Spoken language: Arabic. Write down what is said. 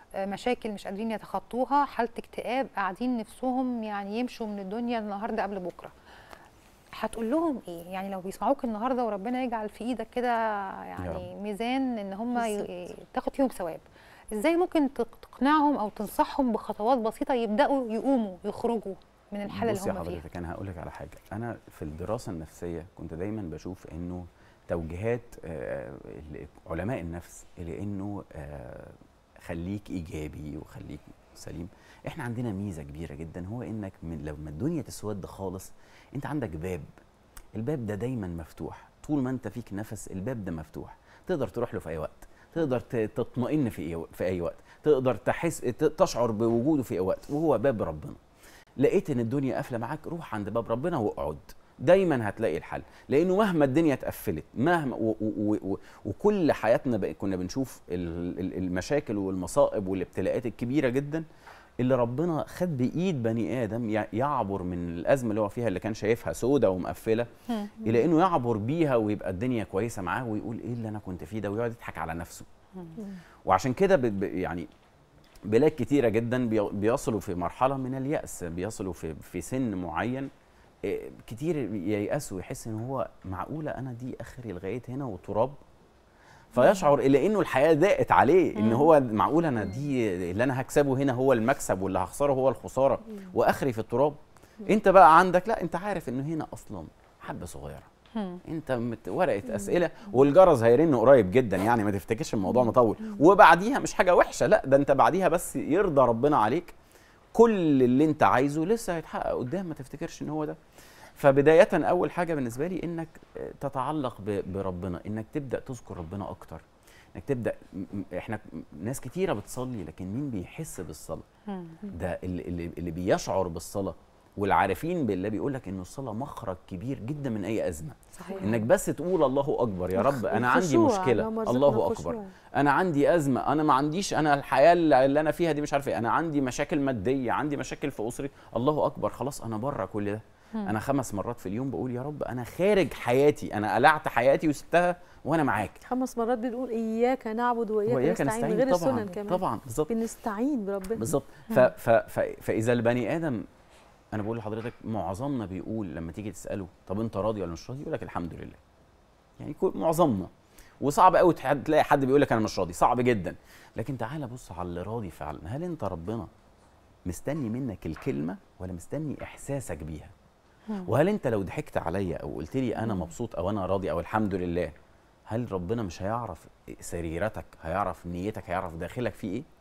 مشاكل مش قادرين يتخطوها حالة اكتئاب قاعدين نفسهم يعني يمشوا من الدنيا النهارده قبل بكرة. هتقول لهم إيه؟ يعني لو بيسمعوك النهارده وربنا يجعل في إيدك كده يعني ميزان إن هم تاخد فيهم ثواب. إزاي ممكن تق- تقنعهم أو تنصحهم بخطوات بسيطة يبدأوا يقوموا يخرجوا من الحالة بصي اللي هم فيها؟ حضرتك أنا هقول لك على حاجة. أنا في الدراسة النفسية كنت دايما بشوف إنه توجيهات آه، علماء النفس إلى إنه آه، خليك إيجابي وخليك سليم إحنا عندنا ميزة كبيرة جدا هو إنك من لما الدنيا تسود خالص أنت عندك باب. الباب ده دايما مفتوح. طول ما أنت فيك نفس الباب ده مفتوح. تقدر تروح له في أي وقت. تقدر تطمئن في اي في أي وقت. تقدر تحس تشعر بوجوده في أي وقت وهو باب ربنا. لقيت إن الدنيا قافلة معاك روح عند باب ربنا واقعد دايما هتلاقي الحل. لأنه مهما الدنيا اتقفلت مهما و و و وكل حياتنا كنا بنشوف ال- ال- المشاكل والمصائب والابتلاءات الكبيرة جدا اللي ربنا خد بإيد بني آدم يعبر من الأزمة اللي هو فيها اللي كان شايفها سودة ومقفلة. إلى إنه يعبر بيها ويبقى الدنيا كويسة معاه ويقول إيه اللي أنا كنت فيه ده ويقعد يضحك على نفسه. وعشان كده يعني بلاد كتيرة جدا بي- بيصلوا في مرحلة من اليأس بيصلوا في في سن معين إيه، كتير ييأسوا ويحس إن هو معقولة أنا دي آخري لغاية هنا وتراب؟ فيشعر إلى إنه الحياة ضاقت عليه إن. هو معقول أنا دي اللي أنا هكسبه هنا هو المكسب واللي هخسره هو الخسارة وآخري في التراب. أنت بقى عندك لا أنت عارف إنه هنا أصلا حبة صغيرة. أنت مت- ورقة أسئلة والجرس هيرن قريب جدا يعني ما تفتكرش الموضوع مطول. وبعديها مش حاجة وحشة لا ده أنت بعديها بس يرضى ربنا عليك. كل اللي أنت عايزه لسه هيتحقق قدام ما تفتكرش إن هو ده. فبداية أول حاجة بالنسبة لي إنك آه، تتعلق بربنا إنك تبدأ تذكر ربنا أكتر. إنك تبدأ إحنا ناس كتيرة بتصلي لكن مين بيحس بالصلاة. ده اللي, اللي, بيشعر بالصلاة. والعارفين بالله بيقول لك إن الصلاة مخرج كبير جدا من أي أزمة. صحيح. إنك بس تقول الله أكبر يا رب أنا عندي مشكلة. الله. أكبر. أنا عندي أزمة. أنا ما عنديش أنا الحياة اللي أنا فيها دي مش عارف إيه. أنا عندي مشاكل مادية عندي مشاكل في أسرتي. الله أكبر خلاص أنا بره كل ده. أنا خمس مرات في اليوم بقول يا رب أنا خارج حياتي أنا قلعت حياتي وسبتها وأنا معاك. خمس مرات بنقول إياك نعبد وإياك, وإياك نستعين نستعين غير طبعا السنن كمان. طبعا بالظبط. بنستعين بربنا. بالظبط. فإذا البني آدم أنا بقول لحضرتك معظمنا بيقول لما تيجي تسأله طب أنت راضي ولا مش راضي؟ يقول لك الحمد لله. يعني معظمنا. وصعب قوي تلاقي حد بيقول لك أنا مش راضي صعب جدا. لكن تعالى بص على اللي راضي فعلا. هل أنت ربنا مستني منك الكلمة ولا مستني إحساسك بيها؟ وهل انت لو ضحكت عليا أو قلت لي أنا مبسوط أو أنا راضي أو الحمد لله هل ربنا مش هيعرف سريرتك هيعرف نيتك هيعرف داخلك فيه إيه؟